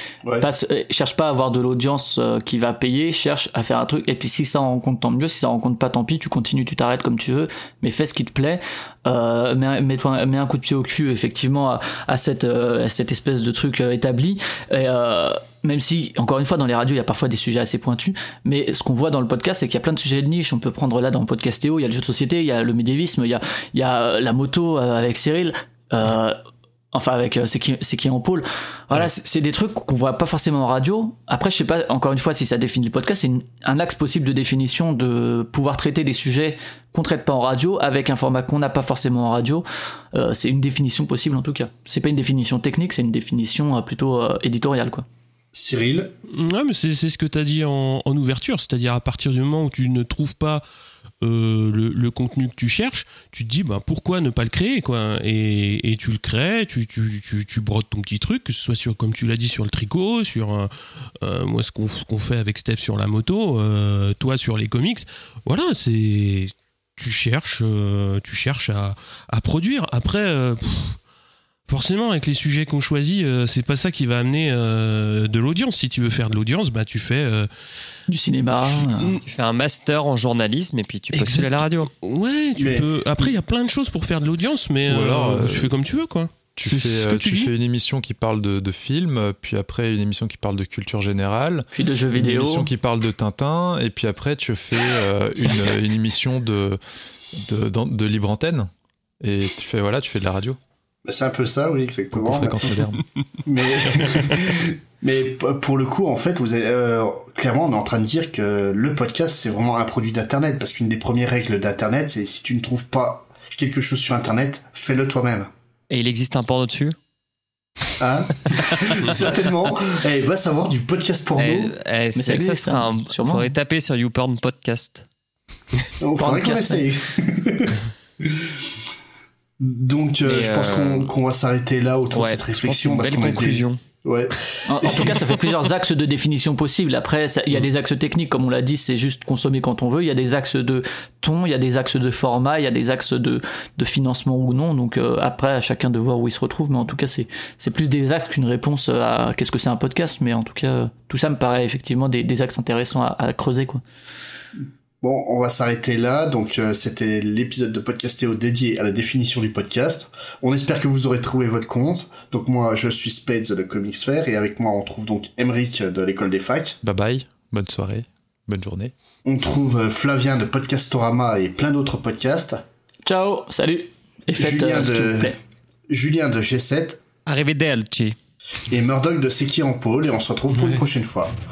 Ouais. Euh, cherche pas à avoir de l'audience euh, qui va payer, cherche à faire un truc. Et puis si ça en rencontre, tant mieux. Si ça en rencontre pas, tant pis. Tu continues, tu t'arrêtes comme tu veux. Mais fais ce qui te plaît. Euh, mets, mets-toi, mets un coup de pied au cul, effectivement, à, à cette, euh, à cette espèce de truc euh, établi. Et, euh, même si, encore une fois, dans les radios, il y a parfois des sujets assez pointus. Mais ce qu'on voit dans le podcast, c'est qu'il y a plein de sujets de niche. On peut prendre là dans le podcast Théo, il y a le jeu de société, il y a le médiévisme, il y a, il y a la moto euh, avec Cyril. Euh, enfin avec euh, c'est qui c'est qui en pôle voilà c'est c'est des trucs qu'on voit pas forcément en radio. Après je sais pas encore une fois si ça définit le podcast c'est une- un axe possible de définition de pouvoir traiter des sujets qu'on traite pas en radio avec un format qu'on n'a pas forcément en radio. Euh, c'est une définition possible en tout cas. C'est pas une définition technique c'est une définition euh, plutôt euh, éditoriale quoi. Cyril, Ouais, mais c'est c'est ce que tu as dit en, en ouverture, c'est-à-dire à partir du moment où tu ne trouves pas euh, le, contenu que tu cherches, tu te dis bah, pourquoi ne pas le créer quoi? Et, et tu le crées, tu, tu, tu, brodes ton petit truc, que ce soit sur, comme tu l'as dit, sur le tricot, sur euh, euh, moi ce qu'on fait avec Steph sur la moto, toi sur les comics. Voilà, c'est tu cherches, tu cherches à, à produire. Après, forcément, avec les sujets qu'on choisit, euh, c'est pas ça qui va amener euh, de l'audience. Si tu veux faire de l'audience, bah tu fais. euh, du cinéma euh, Tu fais un master en journalisme et puis tu postules à la radio. Ouais, tu Mais- peux. Après, il y a plein de choses pour faire de l'audience, mais Ou alors, tu fais comme tu veux, quoi. Tu, fais, ce que tu fais une émission qui parle de, de films, puis après une émission qui parle de culture générale, puis de jeux une vidéo émission qui parle de Tintin, et puis après tu fais euh, une, une émission de, de, de libre antenne. Et tu fais, voilà, tu fais de la radio, c'est un peu ça, oui, en exactement. fréquence moderne. Mais, mais pour le coup, en fait, vous avez, euh, clairement, on est en train de dire que le podcast, c'est vraiment un produit d'Internet. Parce qu'une des premières règles d'Internet, c'est si tu ne trouves pas quelque chose sur Internet, fais-le toi-même. Et il existe un porno dessus? Hein? Certainement. Eh, va savoir du podcast porno. Eh, eh, c'est ça que ça sera hein, un. sûrement. Faudrait taper sur YouPorn Podcast. Il faudrait qu'on podcast, essaye. Donc, euh, je pense euh, qu'on qu'on va s'arrêter là autour Ouais, de cette réflexion. parce belle qu'on a été- conclusion. Ouais. En, en tout cas, ça fait plusieurs axes de définition possibles. Après, il y a des axes techniques, comme on l'a dit, c'est juste consommer quand on veut. Il y a des axes de ton, il y a des axes de format, il y a des axes de, de financement ou non. Donc euh, après, à chacun de voir où il se retrouve. Mais en tout cas, c'est c'est plus des axes qu'une réponse à qu'est-ce que c'est un podcast. Mais en tout cas, tout ça me paraît effectivement des, des axes intéressants à, à creuser, quoi. Bon, on va s'arrêter là. Donc, euh, c'était l'épisode de Podcastéo dédié à la définition du podcast. On espère que vous aurez trouvé votre compte. Donc, moi, je suis Spades de Comics Fair et avec moi, on trouve donc Emeric de l'école des facs. Bye bye, bonne soirée, bonne journée. On trouve euh, Flavien de Podcastorama et plein d'autres podcasts. Ciao, salut. Et faites Julien euh, ce de- vous plaît. Julien de G7 Arrivederci. et Murdoch de C'est qui en pôle et on se retrouve pour une prochaine fois.